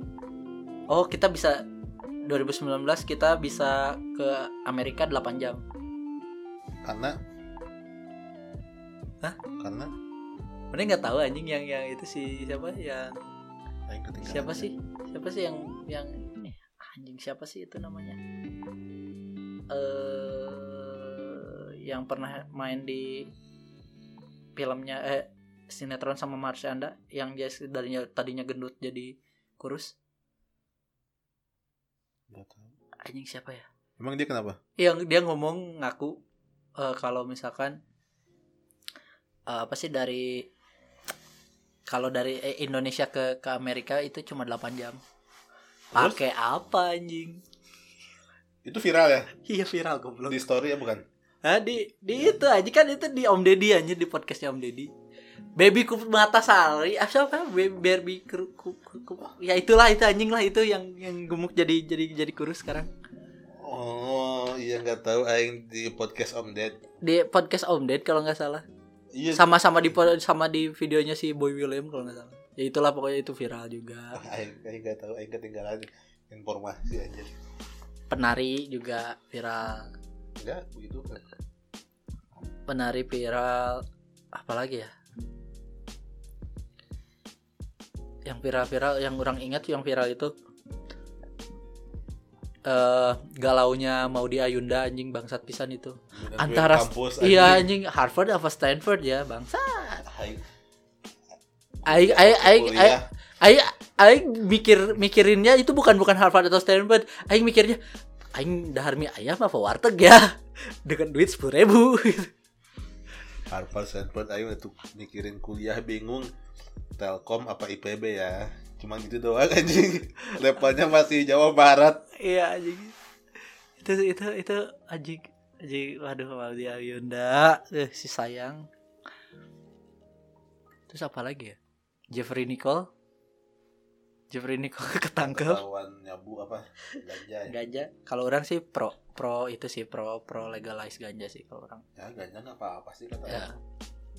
Oh, kita bisa 2019 kita bisa ke Amerika 8 jam. karena Hah? karena Mana nggak tahu anjing yang yang itu si siapa yang Aing ketinggalan siapa sih? Siapa sih yang yang ini? Anjing siapa sih itu namanya? Eh yang pernah main di filmnya eh sinetron sama Marsyanda yang dia tadinya tadinya gendut jadi kurus. Nggak tahu. Anjing siapa ya? emang dia kenapa Yang dia ngomong ngaku eh, kalau misalkan eh, apa sih dari kalau dari eh, Indonesia ke ke Amerika itu cuma 8 jam. Terus? Pakai apa anjing? itu viral ya Iya viral goblok. di story ya bukan Hah, di di itu aja kan itu di Om Deddy aja di podcastnya Om Deddy. Baby Kup Mata Sari, ah, siapa? Be- Baby Kup, Kup- Kup- ya itulah itu anjing lah itu yang yang gemuk jadi jadi jadi kurus sekarang. oh iya nggak tahu Aing di podcast Om Ded Di podcast Om Ded kalau nggak salah. iya Sama-sama di pod- sama di videonya si Boy William kalau nggak salah. Ya itulah pokoknya itu viral juga. Aing Aing nggak tahu Aing ketinggalan informasi aja Penari juga viral. enggak begitu kan penari viral apalagi ya yang viral-viral yang kurang ingat yang viral itu eh galaunya mau di Ayunda anjing bangsat pisan itu Bener-bener Antara- kampus iya anjing. anjing Harvard apa Stanford ya bangsa Aing aing aing aing aing kuliah aing aing mikir mikirinnya itu bukan bukan Harvard atau Stanford aing mikirnya aing dahar mie ayam apa warteg ya dengan duit sepuluh ribu Harvard Stanford ayo untuk mikirin kuliah bingung Telkom apa IPB ya cuman gitu doang anjing levelnya masih Jawa Barat Iya anjing. Itu itu itu anjing anjing waduh Maudi Ayunda eh, si sayang. Terus apa lagi ya? Jeffrey Nicole. Jeffrey Nicole ketangkep. lawan nyabu apa ganja ya, Ganja. Kalau orang sih pro pro itu sih pro pro legalize ganja sih kalau orang. ya ganja nggak apa-apa sih kata Ya.